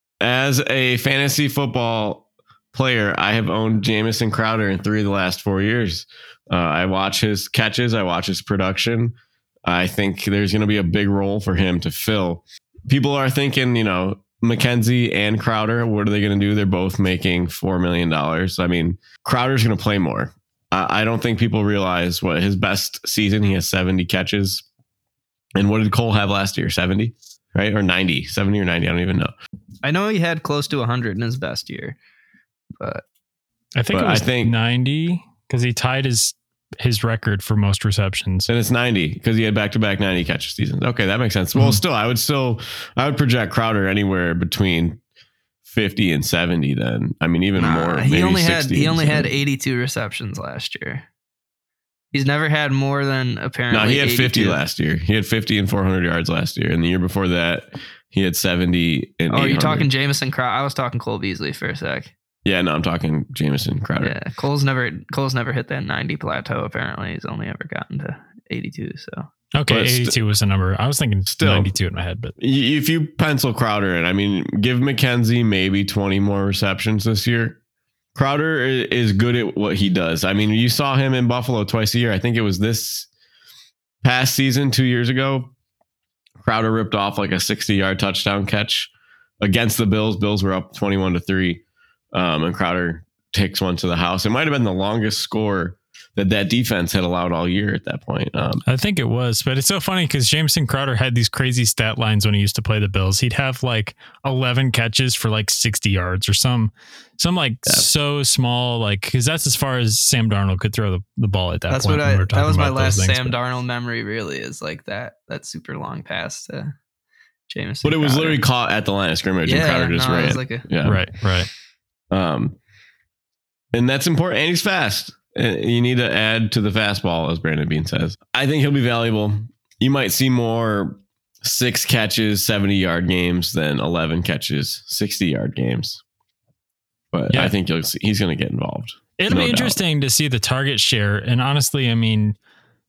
as a fantasy football player, I have owned Jamison Crowder in three of the last four years. Uh, I watch his catches, I watch his production. I think there's going to be a big role for him to fill. People are thinking, you know, McKenzie and Crowder, what are they going to do? They're both making $4 million. I mean, Crowder's going to play more. I I don't think people realize what his best season, he has 70 catches. And what did Cole have last year? 70, right? Or 90, 70 or 90. I don't even know. I know he had close to 100 in his best year, but I think But it was I think- 90 because he tied his his record for most receptions. And it's 90 because he had back to back 90 catch seasons. Okay, that makes sense. Well, Mhm. still, I would still, I would project Crowder anywhere between 50 and 70 then. I mean, even Nah, more. he maybe only had 60 he and only had 82 receptions last year. He's never had more than apparently. No, he had 50 last year. He had 50 and 400 yards last year. And the year before that, he had 70 and Oh, you're talking Jamison Crow. I was talking Cole Beasley for a sec. Yeah, no, I'm talking Jamison Crowder. Yeah, Cole's never Cole's never hit that 90 plateau. Apparently, he's only ever gotten to 82. So Okay, But st- 82 was the number. I was thinking Still. 92 in my head, but If you pencil Crowder in, I mean, give McKenzie maybe 20 more receptions this year. Crowder is good at what he does. I mean, you saw him in Buffalo twice a year. I think it was this past season, two years ago. Crowder ripped off like a 60 yard touchdown catch against the Bills. Bills were up 21 to 3. Um, and Crowder takes one to the house. It might have been the longest score that that defense had allowed all year at that point. Um, I think it was. But it's so funny because Jamison Crowder had these crazy stat lines when he used to play the Bills. He'd have like 11 catches for like 60 yards or some, some like Yeah. so small, like because that's as far as Sam Darnold could throw the, the ball at that that's point. what I. we That was my last things, Sam but- Darnold memory. Really, is like that that super long pass to Jamison. But it was Crowder. literally caught at the line of scrimmage and Crowder just no, ran. like a, yeah. Right, right. Um, and that's important. And he's fast. You need to add to the fastball, as Brandon Beane says. I think he'll be valuable. You might see more six catches, 70 yard games than 11 catches, 60 yard games. But Yeah. I think you'll see, he's going to get involved. It'll No be doubt. interesting to see the target share. And honestly, I mean,